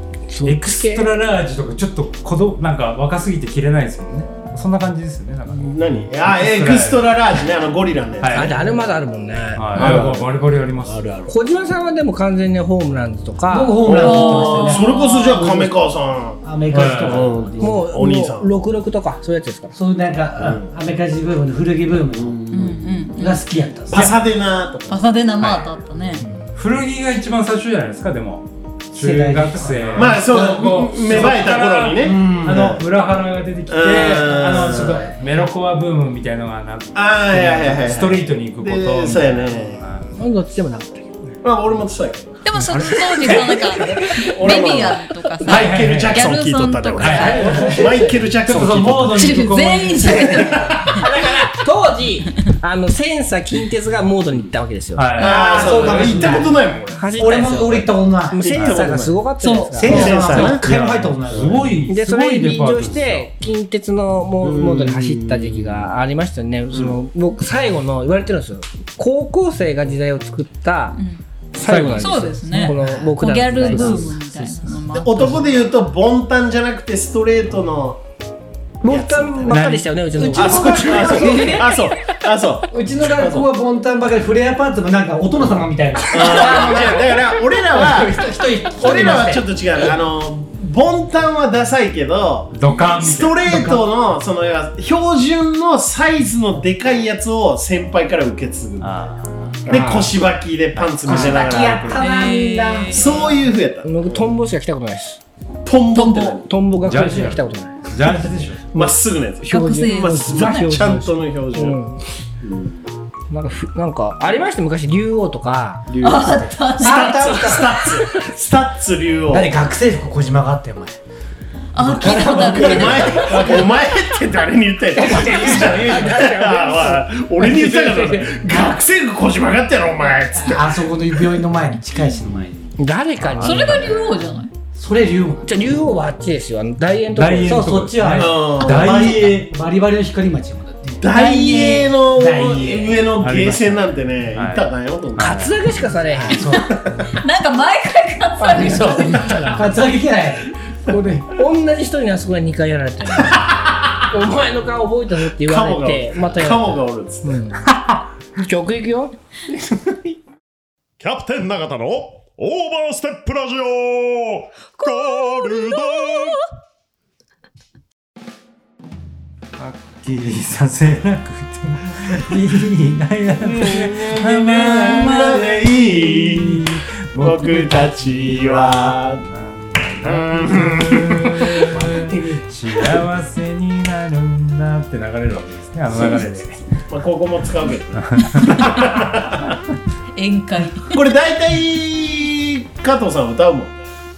そそううエクストララージとかちょっと子供なんか若すぎて着れないですもんねそんな感じですよねなんかね何あエクストララージねあのゴリラね、はいあれあれまだあるもんねはいやバリバリありますあるある小島さんはでも完全にホームランズとか僕ホームラン打ってましそれこそじゃあ亀川さたね。アメリカ人とん、うか。んもうお兄さんもう66とかそういうやつですからそういうなんか、アメリカ人ブームの古着ブーうんうんムが好きやったんですよパサデナとかパサデナマートあったね古着が一番最初じゃないですかでも中世代学生まあそうもう芽生えた頃にねうんあの裏腹が出てきうんてあのちょっとメロコアブームみたいのがなってあーいやいやいやストリートに行くことみたいでなそうやねどっちでもなかったけどまあ俺もそうやけどでもそ当時さなんか俺メもビアンとかさマイケル・ジャクソン聞いとったで俺ギマイケル・ジャクちょソっン聞いとそのモーとっドに行く子も全員喋ってる当時あのセンサ近鉄がモードに行ったわけですよたはああそうだね行ったことないもん走った俺んですもよ俺行ったことないもうセンサーがすごかったですセかンサセンーサーなは一回も入ったことないいすごいですそごれいにデ便パート乗でしすよて近鉄のモモードに走った時期がありましたよねその僕最後の言われてるんですよ高校生が時代を作った最後なんですよそうですねこの僕ギらの時代ャルブがームみたいなのもあ俺っ男で言うとボンタンじゃなくてストレートのモンタンばっかりでしたよねうちのあそこあそうあそうあそううちの学校はボンタンばかりフレアパンツもなんかお殿様みたいなあー違うだから俺らは 一人一人俺らはちょっっと違うあのボンタンはダサいけどドカンみスたいトレートのその要は標準のサイズのでかいやつを先輩から受け継ぐなで腰履きでパンツ見せながやっらたなみんなえーそういうふうやった僕トンボしか来たことないですトンボって何トンボ学校しか来たことないジャージでしょまっすぐのやつ学生まっですすぐちゃんとの表う情んなんかふなんかありました昔竜王とか竜王スタあったあッっツスタッツスタッツ竜王お前何学生服小島があってお前あ聞いたことあるけどお前って誰に言ったやつ俺に言ったやつ学生が腰曲がってやろお前っつってあそこの病院の前に近いしの前に誰かにそれが竜王じゃないそれ竜じゃあ竜王はあっちですよあの大円とか大円そうそっちはねうん王大英バリバリの光町もだって大英の大英上のゲーセンなんてね、行はいったなよと思ってカツアゲしかされへん。なんか毎回カツア ゲそう。カツアゲ嫌いこれ同じ人にあそこで2回やられて。お前の顔覚えたぞって言カわモれがおて、またるやカモがおるっつってる。曲行くよ。キャプテン永田のオーバーステップラジオゴールドはっきりさせなくてもいいなやまでいい僕たちは幸せになるんだって流れるわけですねあの流れでまあここも使うけどね宴会これ大体加藤さん歌うもんね